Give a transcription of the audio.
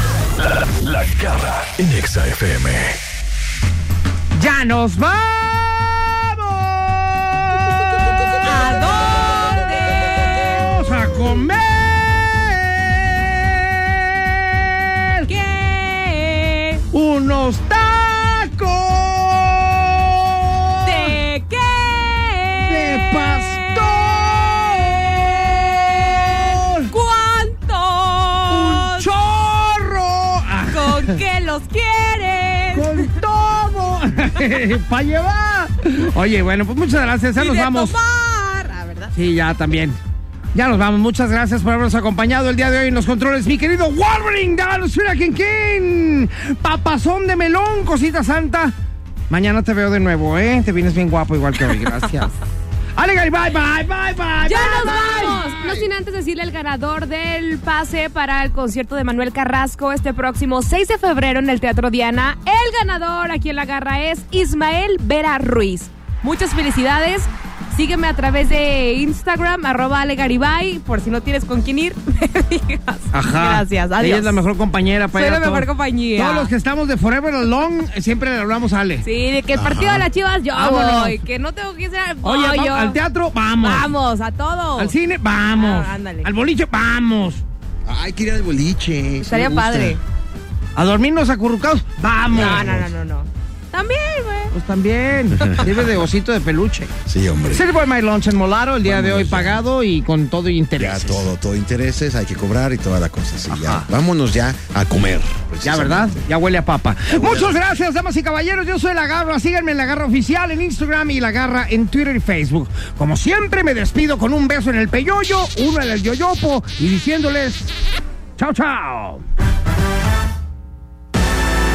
La garra en Exa FM. ¡Ya nos vamos! ¿A dónde? ¡A comer! ¿Qué? ¡Unos tacos! ¿De qué? de pastor. ¿Cuántos? Chorro. Ah, ¿Con qué los quieres? Con todo. Para llevar. Oye, bueno, pues muchas gracias. Ya Y nos de vamos. tomar. Ah, ¿verdad? Sí, ya también. Ya nos vamos. Muchas gracias por habernos acompañado el día de hoy en los controles. Mi querido Wolverine, Dallas Hurricane King. Papazón de melón, cosita santa. Mañana te veo de nuevo, ¿eh? Te vienes bien guapo igual que hoy. Gracias. Ale, bye, bye, bye, bye. ¡Ya bye, nos bye. vamos! No sin antes decirle el ganador del pase para el concierto de Manuel Carrasco este próximo 6 de febrero en el Teatro Diana. El ganador aquí en la garra es Ismael Vera Ruiz. Muchas felicidades. Sígueme a través de Instagram, arroba alegaribay, por si no tienes con quién ir, me digas. Ajá. Gracias, adiós. Ella es la mejor compañera para ir Soy a la mejor todo. compañía. Todos los que estamos de Forever Alone eh, siempre le hablamos a Ale. Sí, de que el partido de las chivas yo Vámonos. voy, que no tengo que ir al Oye, voy va- yo. al teatro, vamos. Vamos, a todos. Al cine, vamos. Ah, ándale. al boliche, vamos. Ay, que ir al boliche. sí me Estaría gusta. padre. A dormirnos acurrucados, vamos. No, no, no, no, no. También, güey. Pues también. Debe de osito de peluche. Sí, hombre. Se my lunch en Molaro el día de hoy Vámonos ya. pagado y con todo y Ya interés. todo, todo intereses, hay que cobrar y toda la cosa. Sí, ya. Vámonos ya a comer. Ya, ¿verdad? Ya huele a papa. Muchas gracias, damas y caballeros. Yo soy La Garra. Síganme en La Garra Oficial en Instagram y La Garra en Twitter y Facebook. Como siempre, me despido con un beso en el peyoyo, uno en el yoyopo y diciéndoles chao, chao.